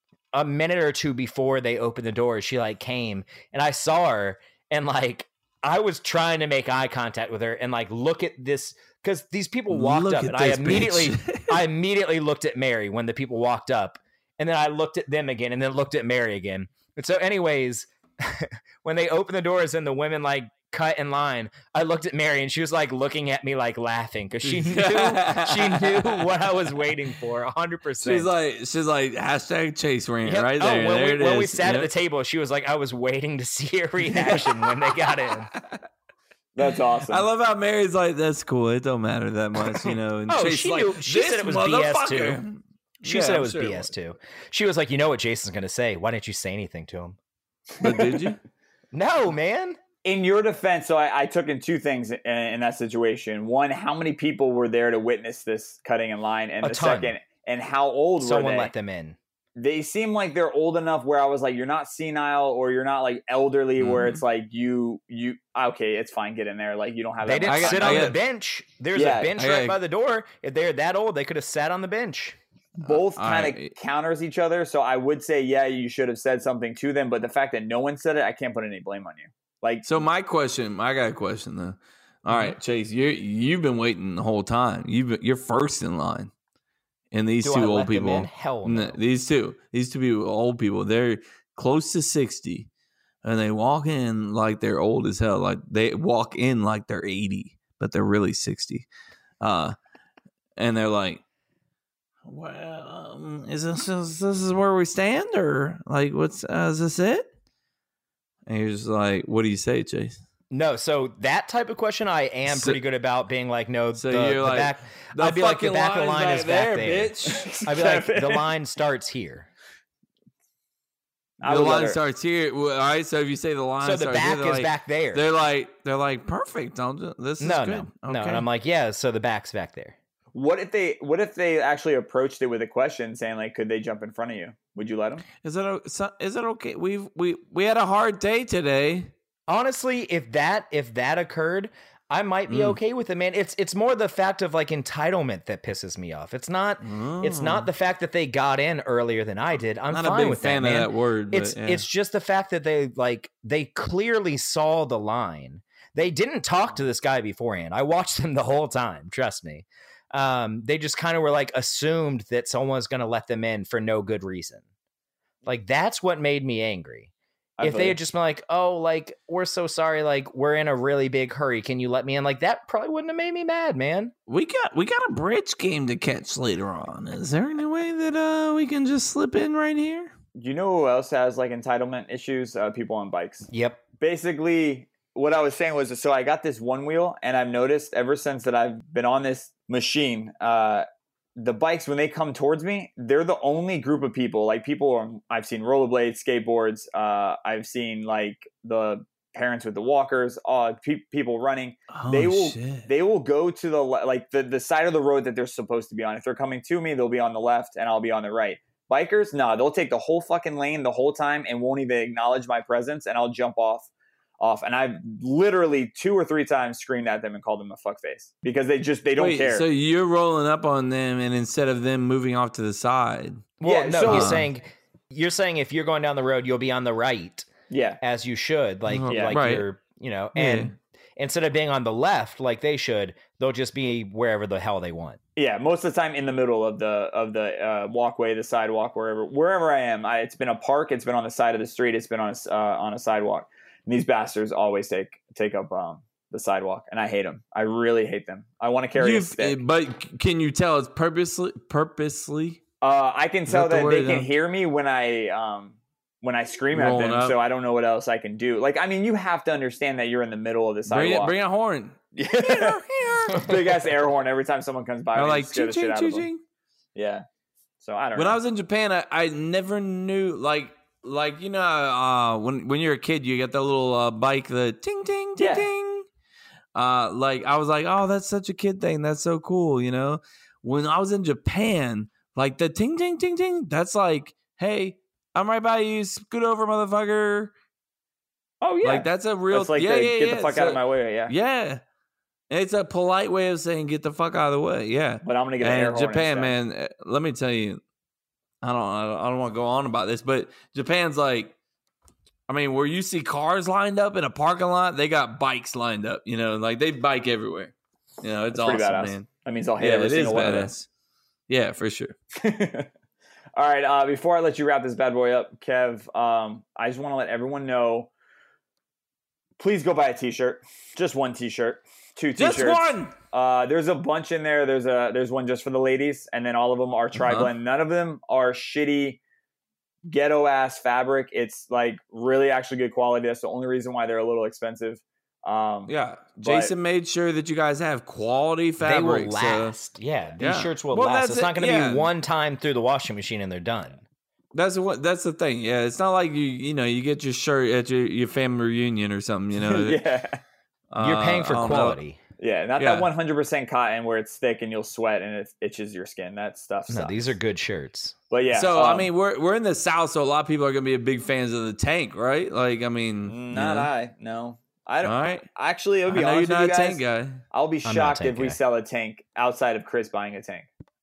a minute or two before they opened the door, she like came and I saw her and like I was trying to make eye contact with her and like look at this because these people walked look up and I immediately uh, I immediately looked at Mary when the people walked up and then I looked at them again and then looked at Mary again. And so anyways, when they opened the doors and the women like cut in line, I looked at Mary and she was like looking at me like laughing because she knew she knew what I was waiting for. hundred percent. She's like she's like hashtag Chase rant yep. right there. Oh, when, there we, when we, sat yep. at the table, she was like, I was waiting to see her reaction when they got in. That's awesome. I love how Mary's like, that's cool. It don't matter that much, you know. And oh, Chase she like, knew. She said it was BS too. She yeah, said it was sure BS it was. too. She was like, you know what Jason's gonna say. Why didn't you say anything to him? But did you? no, man in your defense, so I, I took in two things in, in, that situation. One, how many people were there to witness this cutting in line, and a the ton. second, and how old someone they? let them in. They seem like they're old enough where I was like, you're not senile or you're not like elderly, mm-hmm. where it's like you you okay, it's fine, get in there. Like you don't have. They that didn't sit got, on got, the bench. There's yeah, a bench got, right by the door. If they're that old, they could have sat on the bench both kind of uh, counters each other. So I would say, yeah, you should have said something to them, but the fact that no one said it, I can't put any blame on you. Like, so my question, I got a question though. All mm-hmm. right, Chase, you you've been waiting the whole time. You've been, you're first in line, and these Do two I old people, hell, no. No, these two, these two people, old people, they're close to sixty, and they walk in like they're old as hell. Like they walk in like they're eighty, but they're really sixty. Uh, and they're like, well, um, is this is this is where we stand, or like what's uh, is this it? And you're just like, what do you say, Chase? No, so that type of question I am so, pretty good about being like, no, so the, you're the like, back, the I'd be like, the back line, line right is there, back there, bitch. I'd be like, the line starts here. I the line starts here. All right, so if you say the line, so the starts back here, is like, back there. They're like, they're like, perfect. I'll just, this is no, good. no, okay. no. And I'm like, yeah. So the back's back there. What if they? What if they actually approached it with a question, saying like, "Could they jump in front of you? Would you let them?" Is that is that okay? We've we we had a hard day today. Honestly, if that if that occurred, I might be mm. okay with it, man. It's it's more the fact of like entitlement that pisses me off. It's not oh. it's not the fact that they got in earlier than I did. I'm Mm. not fine a big with fan that, of man. that word. It's but, yeah. it's just the fact that they like they clearly saw the line. They didn't talk to this guy beforehand. I watched them the whole time. Trust me um, they just kind of were like assumed that someone's going to let them in for no good reason. Like that's what made me angry. I if they had just been like, "Oh, like we're so sorry, like we're in a really big hurry, can you let me in?" Like that probably wouldn't have made me mad, man. We got we got a bridge game to catch later on. Is there any way that uh we can just slip in right here? You know who else has like entitlement issues? Uh, people on bikes. Yep. Basically, what I was saying was, so I got this one wheel, and I've noticed ever since that I've been on this machine. Uh, the bikes when they come towards me, they're the only group of people. Like people, are, I've seen rollerblades, skateboards. Uh, I've seen like the parents with the walkers, uh, pe- people running. Oh, they will shit. they will go to the le- like the the side of the road that they're supposed to be on. If they're coming to me, they'll be on the left, and I'll be on the right. Bikers, nah, they'll take the whole fucking lane the whole time and won't even acknowledge my presence, and I'll jump off off. And I've literally two or three times screamed at them and called them a fuckface because they just they don't Wait, care. So you're rolling up on them, and instead of them moving off to the side, well, yeah, no, so, you're uh, saying you're saying if you're going down the road, you'll be on the right, yeah, as you should, like yeah, like Uh-huh. right. you're you know, and yeah. instead of being on the left like they should, they'll just be wherever the hell they want. Yeah, most of the time in the middle of the of the uh, walkway, the sidewalk, wherever wherever I am, I, it's been a park, it's been on the side of the street, it's been on a, uh, on a sidewalk. And these bastards always take take up um, the sidewalk, and I hate them. I really hate them. I want to carry You've, a stick. eh, But can you tell it's purposely? Purposely, uh, I can Is tell that that, the they word, can though? hear me when I um, when I scream Rolling at them. up. So I don't know what else I can do. Like, I mean, you have to understand that you're in the middle of the bring it, sidewalk. bring a horn. Big ass air horn every time someone comes by. Or and like scare ching the shit ching out ching of them. ching. Yeah. So I don't When know. I was in Japan, I, I never knew like like you know uh, when when you're a kid you get that little uh, bike the ting ting ting Yeah. ting. Uh, like I was like, oh, that's such a kid thing. That's so cool, you know. When I was in Japan, like the ting ting ting ting, that's like, hey, I'm right by you, scoot over, motherfucker. Oh yeah, Like that's a real, That's like yeah, the, yeah, get yeah. the fuck So- out of my way. Yeah, Yeah, it's a polite way of saying get the fuck out of the way. Yeah, but I'm gonna get an air and horn Japan, instead. man. eh, Let me tell you, I don't, I don't- I don't want to go on about this, but Japan's like, I mean, where you see cars lined up in a parking lot, they got bikes lined up. You know, like they bike everywhere. You know, it's That's pretty awesome, badass. man. That means I'll hit Yeah, every it is single one of them. badass. Yeah, for sure. All right. Uh, before I let you wrap this bad boy up, Kev, um, I just want to let everyone know. Please go buy a T-shirt. Just one T-shirt. Two T-shirts. Just one. Uh, there's a bunch in there. There's a there's one just for the ladies, and then all of them Uh-huh. are tri blend. None of them are shitty, ghetto ass fabric. It's like really actually good quality. That's the only reason why they're a little expensive. Um, Yeah, But- Jason made sure that you guys have quality They fabric. will so- last. yeah, these Yeah. shirts will Well, last. that's It's it, not going to yeah. be one time through the washing machine and they're done. That's what. That's the thing. Yeah, it's not like you. You know, you get your shirt at your, your family reunion or something. You know, yeah, You're Uh, paying for I don't know. quality. yeah, not Yeah. that 100% cotton where it's thick and you'll sweat and it itches your skin. That stuff No, sucks. these are good shirts. but yeah. So I um, mean, we're we're in the south, so a lot of people are gonna be big fans of the tank, right? Like, I mean, Mm, Not you know. I. No, I don't. All right, Actually, it I would be know you're honest not a with you guys. tank guy. I'll be not a shocked tank if we guy. sell a tank outside of Chris buying a tank.